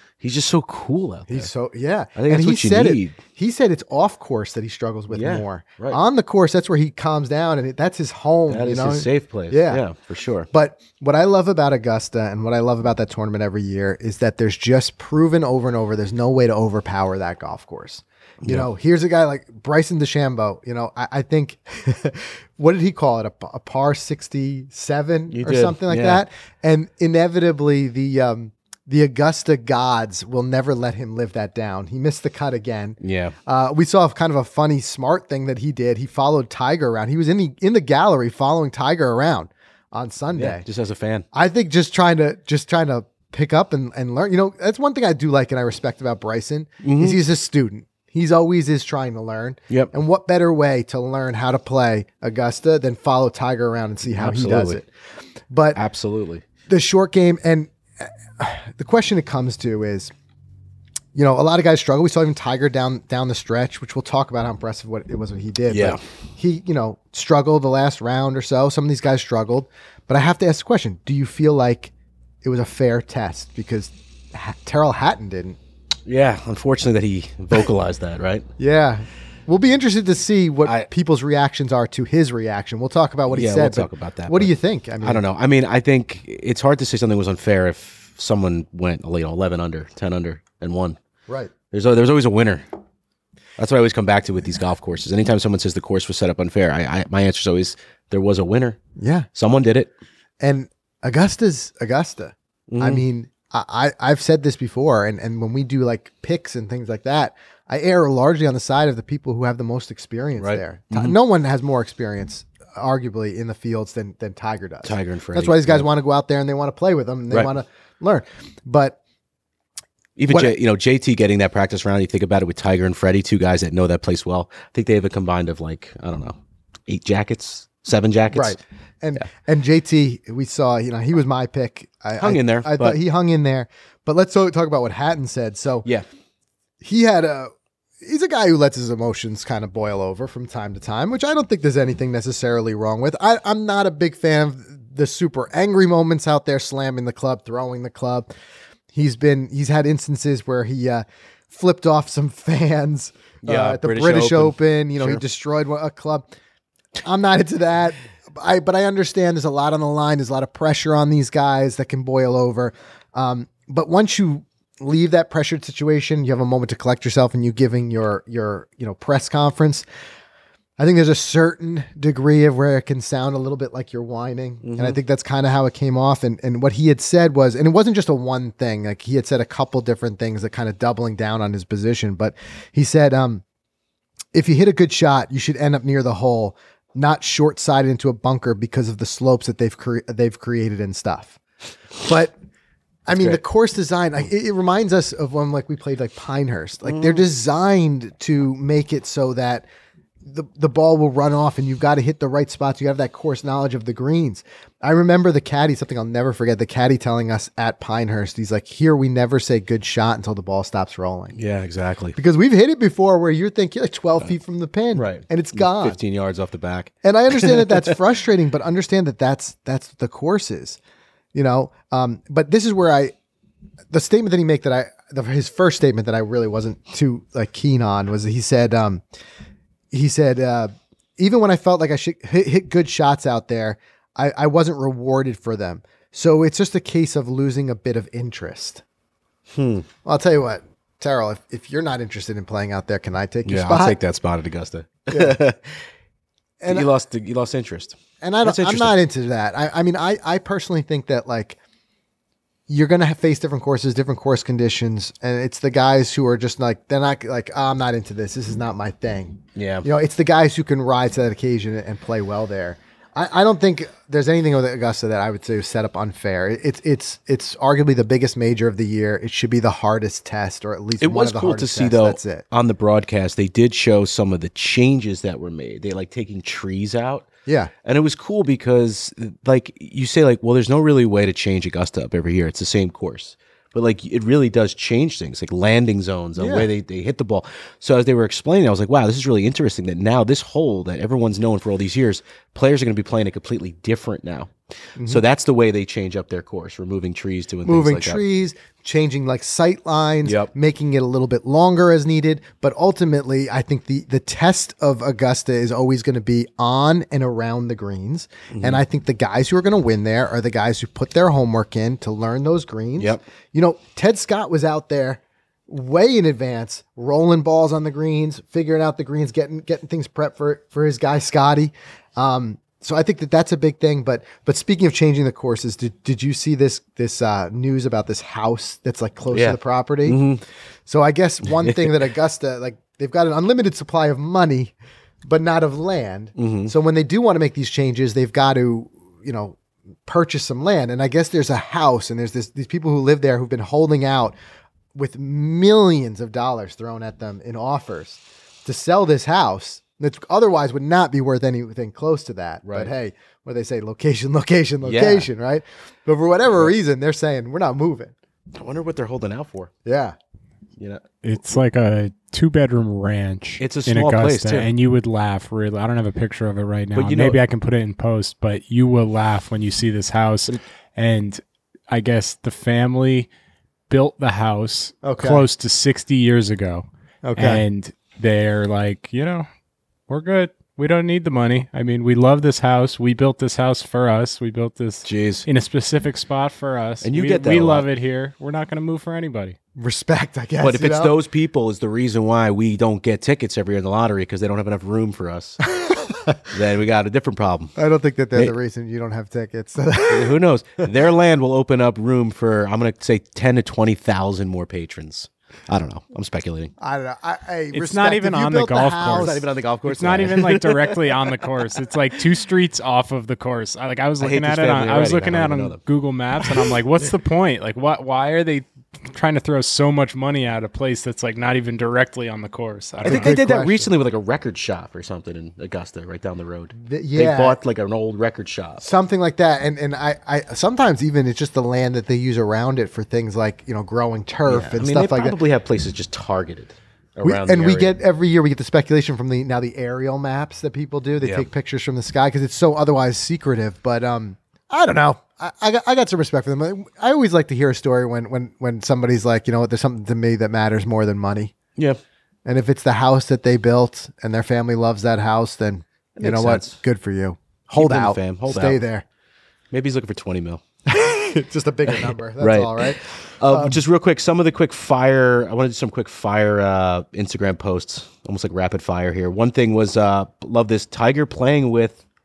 He's just so cool out there. He's so yeah. I think that's he what you said need. It, he said it's off course that he struggles with Yeah, more. right. On the course, that's where he calms down, and it, that's his home. That you is know? his safe place. Yeah. yeah, for sure. But what I love about Augusta and what I love about that tournament every year is that there's just proven over and over there's no way to overpower that golf course. You know, here's a guy like Bryson DeChambeau. You know, I, I think, what did he call it? A, p- a par 67 or did, something like yeah. that. And inevitably, the um, the Augusta gods will never let him live that down. He missed the cut again. Yeah. Uh, we saw kind of a funny, smart thing that he did. He followed Tiger around. He was in the in the gallery following Tiger around on Sunday. Just as a fan. I think just trying to just trying to pick up and, and learn. You know, that's one thing I do like and I respect about Bryson is he's a student. He's always is trying to learn. Mm-hmm. Yep. And what better way to learn how to play Augusta than follow Tiger around and see how he does Absolutely. it? But Absolutely. the short game and uh, the question it comes to is you know a lot of guys struggle we saw even tiger down down the stretch which we'll talk about how impressive what it was what he did Yeah. But he you know struggled the last round or so some of these guys struggled but i have to ask the question do you feel like it was a fair test because ha- terrell hatton didn't Yeah. Unfortunately, that he vocalized that, right? yeah we'll be interested to see what I- people's reactions are to his reaction we'll talk about what he Yeah, said we'll but talk about that, what do but you think i mean I don't know. I mean, I think it's hard to say something was unfair if someone went you know, 11 under, 10 under, and won. right There's, al- there's always a winner. That's what I always come back to with these golf courses. Anytime someone says the course was set up unfair, I, I my answer is always there was a winner. yeah Someone did it. and Augusta's Augusta. I Mm-hmm. mean, I, I I've said this before, and and when we do like picks and things like that, I err largely on the side of the people who have the most experience Right. Mm-hmm. there. Ti- No one has more experience, arguably, in the fields than than Tiger does. Mm-hmm. Tiger and Freddie. That's why these guys want to go out there and they want to play with them and they Right. want to learn. But Even What- J, you know JT getting that practice round. You think about it with Tiger and Freddie, two guys that know that place well. I think they have a combined of like I don't know, eight jackets, seven jackets. right. And and JT, we saw, you know, he was my pick. I Hung I- in there, I thought but- he hung in there. But let's so- talk about what Hatton said. So Yeah. he had a he's a guy who lets his emotions kind of boil over from time to time, which I don't think there's anything necessarily wrong with. I, I'm not a big fan of the super angry moments out there, slamming the club, throwing the club. He's been he's had instances where he uh, flipped off some fans uh, Yeah, at the British, British Open. Open. You know, he destroyed one- a club. I'm not into that. I but I understand there's a lot on the line. There's a lot of pressure on these guys that can boil over. Um, but once you leave that pressured situation, you have a moment to collect yourself, and you giving your your you know press conference. I think there's a certain degree of where it can sound a little bit like you're whining. And I think that's kind of how it came off. And, and what he had said was, and it wasn't just a one thing, like he had said a couple different things that kind of doubling down on his position. But he said, um, if you hit a good shot, you should end up near the hole, not short sided into a bunker because of the slopes that they've cre- they've created and stuff. But I mean, the course design like, it, it reminds us of when like we played like Pinehurst. Like they're designed to make it so that the the ball will run off and you've got to hit the right spots. You have that course knowledge of the greens. I remember the caddy, something I'll never forget, the caddy telling us at Pinehurst, he's like, here we never say good shot until the ball stops rolling. Yeah. Exactly. Because we've hit it before where you're thinking like 12 feet from the pin. Right. And it's gone. Fifteen yards off the back. And I understand that that's frustrating, but understand that that's that's what the course is, you know. Um, but this is where I, the statement that he made that I, the, his first statement that I really wasn't too like keen on was that he said, um, he said, uh, even when I felt like I should hit, hit good shots out there, I, I wasn't rewarded for them. So it's just a case of losing a bit of interest. Hmm. Well, I'll tell you what, Terrell, if, if you're not interested in playing out there, can I take your Yeah, spot? I'll take that spot at Augusta. And you lost. You lost interest. And I That's don't, I'm interesting. not into that. I, I mean, I, I personally think that like you're gonna have, face different courses, different course conditions, and it's the guys who are just like they're not like "Ah, I'm not into this. This is not my thing. Yeah. You know, it's the guys who can rise to that occasion and play well there. I, I don't think there's anything with Augusta that I would say was set up unfair. It- It's it's it's arguably the biggest major of the year. It should be the hardest test, or at least It one was of the cool to hardest see tests. though That's it. on the broadcast. They did show some of the changes that were made. They like taking trees out. Yeah, And it was cool because like you say like well there's no really way to change Augusta up every year. It's the same course. But like it really does change things, like landing zones, the Yeah. way they, they hit the ball. So as they were explaining, I was like, wow, this is really interesting that now this hole that everyone's known for all these years, players are going to be playing it completely different now. So that's the way they change up their course, removing trees, doing Mm-hmm. moving things like that. trees, changing like sight lines, Yep. making it a little bit longer as needed. But ultimately, I think the the test of Augusta is always going to be on and around the greens. Mm-hmm. And I think the guys who are going to win there are the guys who put their homework in to learn those greens. Yep. You know, Ted Scott was out there way in advance, rolling balls on the greens, figuring out the greens, getting getting things prepped for for his guy Scotty. Um, so I think that that's a big thing. But but speaking of changing the courses, did, did you see this this uh, news about this house that's like close Yeah. to the property? Mm-hmm. So I guess one thing that Augusta like they've got an unlimited supply of money, but not of land. Mm-hmm. So when they do want to make these changes, they've got to you know purchase some land. And I guess there's a house and there's this these people who live there who've been holding out with millions of dollars thrown at them in offers to sell this house that otherwise would not be worth anything close to that. Right. But hey, what they say, location, location, Yeah. location, right? But for whatever reason, they're saying we're not moving. I wonder what they're holding out for. Yeah. You know, It's like a two bedroom ranch. It's a in small place, Augusta, too. And you would laugh really. I don't have a picture of it right now. But you know- Maybe I can put it in post, but you will laugh when you see this house. And I guess the family built the house Okay. close to 60 years ago. Okay. And they're like, you know, we're good. We don't need the money. I mean, we love this house. We built this house for us. We built this jeez. in a specific spot for us. And you we, get that we a lot. love it here. We're not going to move for anybody. Respect, I guess. But if you it's know? those people is the reason why we don't get tickets every year in the lottery because they don't have enough room for us, then we got a different problem. I don't think that they're They- the reason you don't have tickets. Who knows? Their land will open up room for I'm going to say ten to twenty thousand more patrons. I don't know. I'm speculating. I don't know. I, I It's respect. not even If you on the built golf house- course. Not even on the golf course. It's not man. even like directly on the course. It's like two streets off of the course. I, like I was I hate looking at this it. On, family I was already, looking I at don't it even know on them. Google Maps, and I'm like, what's the point? Like, what? Why are they trying to throw so much money at a place that's like not even directly on the course? I I don't think know. they did that question. recently with like a record shop or something in Augusta, right down the road. Th- They yeah. bought like an old record shop. something like that and and I, I sometimes even it's just the land that they use around it for things like you know growing turf Yeah. and I mean, stuff they like that probably have places just targeted We- around. and the we area. get every year we get the speculation from the now the aerial maps that people do they Yeah. take pictures from the sky because it's so otherwise secretive but um i don't know I, I, got, I got some respect for them I, I always like to hear a story when when when somebody's like you know what there's something to me that matters more than money yeah. and if it's the house that they built and their family loves that house then you makes know what sense. good for you hold in the out fam. Hold stay out. there Maybe he's looking for twenty mil. just a bigger number that's Right. all right Uh, just real quick, some of the quick fire. I want to do some quick fire uh, Instagram posts, almost like rapid fire here. One thing was uh, love this Tiger playing with,